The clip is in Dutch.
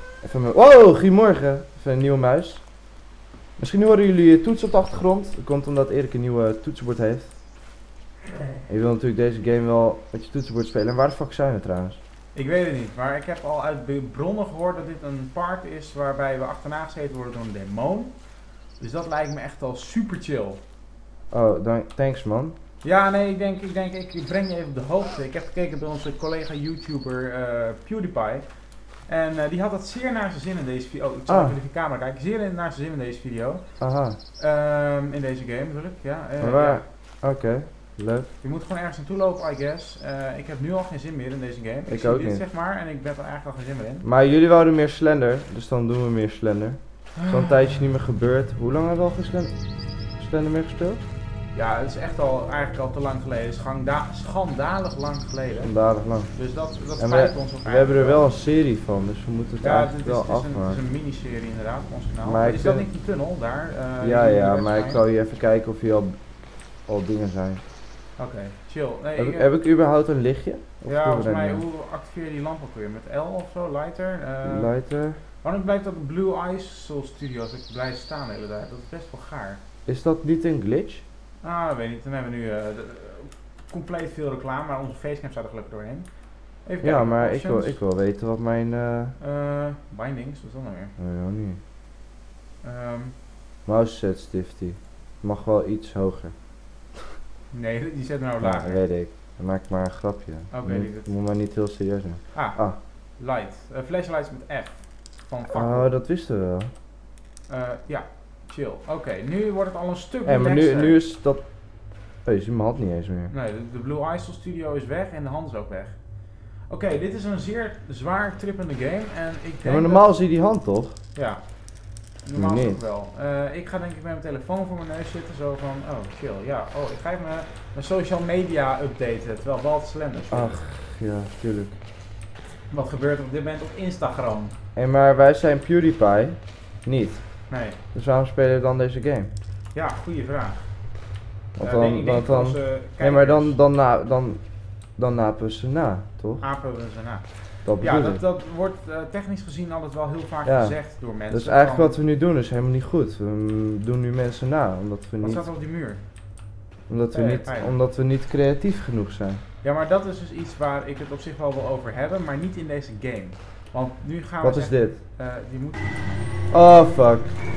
Even mijn... Wow, goedemorgen. Even een nieuwe muis. Misschien horen jullie toets op de achtergrond. Dat komt omdat Erik een nieuwe toetsenbord heeft. En je wil natuurlijk deze game wel met je toetsenbord spelen. En waar de fuck zijn we trouwens? Ik weet het niet, maar ik heb al uit bronnen gehoord dat dit een part is waarbij we achterna gezeten worden door een demon. Dus dat lijkt me echt al super chill. Oh, thanks man. Ja, nee, ik denk, ik denk, ik breng je even op de hoogte. Ik heb gekeken bij onze collega YouTuber eh, PewDiePie. En eh, die had het zeer naar zijn zin in deze video. Oh, ik zal Ah. even in de camera kijken. Zeer naar zijn zin in deze video. Aha, Ehm, in deze game natuurlijk, ja. Waar? ja. Oké, leuk. Je moet gewoon ergens naartoe lopen, I guess. Ik heb nu al geen zin meer in deze game. Ik, ook dit, niet. zeg maar, en ik heb er eigenlijk al geen zin meer in. Maar jullie wouden meer Slender, dus dan doen we meer Slender. Zo'n Ah. tijdje niet meer gebeurd. Hoe lang hebben we al geslen- Slender meer gespeeld? Ja, het is echt al eigenlijk al te lang geleden. Het is schanda- schandalig lang geleden. Vandaag lang. Dus dat, dat En spijt ons ook We hebben er wel een serie van, dus we moeten het Ja, het eigenlijk is, wel het is een, het is een miniserie inderdaad op ons kanaal. Maar is dat vind- niet die tunnel daar? eh, Ja, ja, maar ik zal je even kijken of hier al, al dingen zijn. Oké, chill. Nee, Heb ik, heb ik überhaupt een lichtje? Of ja, volgens mij, hoe activeer je die lamp ook weer? Met L of zo? Lighter? Eh, Lighter. Waarom blijft dat Blue Eyes Soul Studios ik blijf staan de hele tijd? Dat is best wel gaar. Is dat niet een glitch? Ah, dat weet ik niet. Dan hebben we nu eh, de- compleet veel reclame, maar onze facecam staat er gelukkig doorheen. Even Ja, maar ik wil, ik wil weten wat mijn... eh Eh, bindings, wat is dat nou weer? nee, ook niet. Ehm, Mouse sensitivity. Mag wel iets hoger. nee, die we nou Ja, lager. weet ik. Dan maak ik maar een grapje. Oké, moet, lieverd. moet maar niet heel serieus zijn. Ah, Ah. light. Eh, flashlights met F. Van. Oh, dat wisten we wel. Eh, ja, chill. Oké, nu wordt het al een stuk Hé, maar nu, nu is dat... Je ziet mijn hand niet eens meer. Nee, de, de Blue Eyes Studio is weg en de hand is ook weg. Oké, dit is een zeer zwaar trippende game en ik denk Ja, maar normaal zie je die hand toch? Ja, normaal Niet. ook wel. Eh, ik ga denk ik met mijn telefoon voor mijn neus zitten, zo van, oh chill, ja, oh ik ga even mijn, mijn social media updaten, terwijl Walt Slender. Ach, ja, tuurlijk. Wat gebeurt er op dit moment op Instagram? Hé, maar wij zijn PewDiePie. Niet. Nee, Dus waarom spelen we dan deze game? ja, goede vraag. Want dan, onze nee, maar dan, dan, na, dan, dan napen ze na, toch? Apen we ze na. Dat Ja, dat, wordt eh, technisch gezien altijd wel heel vaak Ja. gezegd door mensen. Dat is eigenlijk wat we nu doen, is helemaal niet goed. We doen nu mensen na, omdat we Wat niet, staat er op die muur? omdat we Eh, niet, omdat we niet creatief genoeg zijn. Ja, maar dat is dus iets waar ik het op zich wel wil over hebben, maar niet in deze game. Want nu gaan we Wat is dit? eh, die moet... Oh, fuck.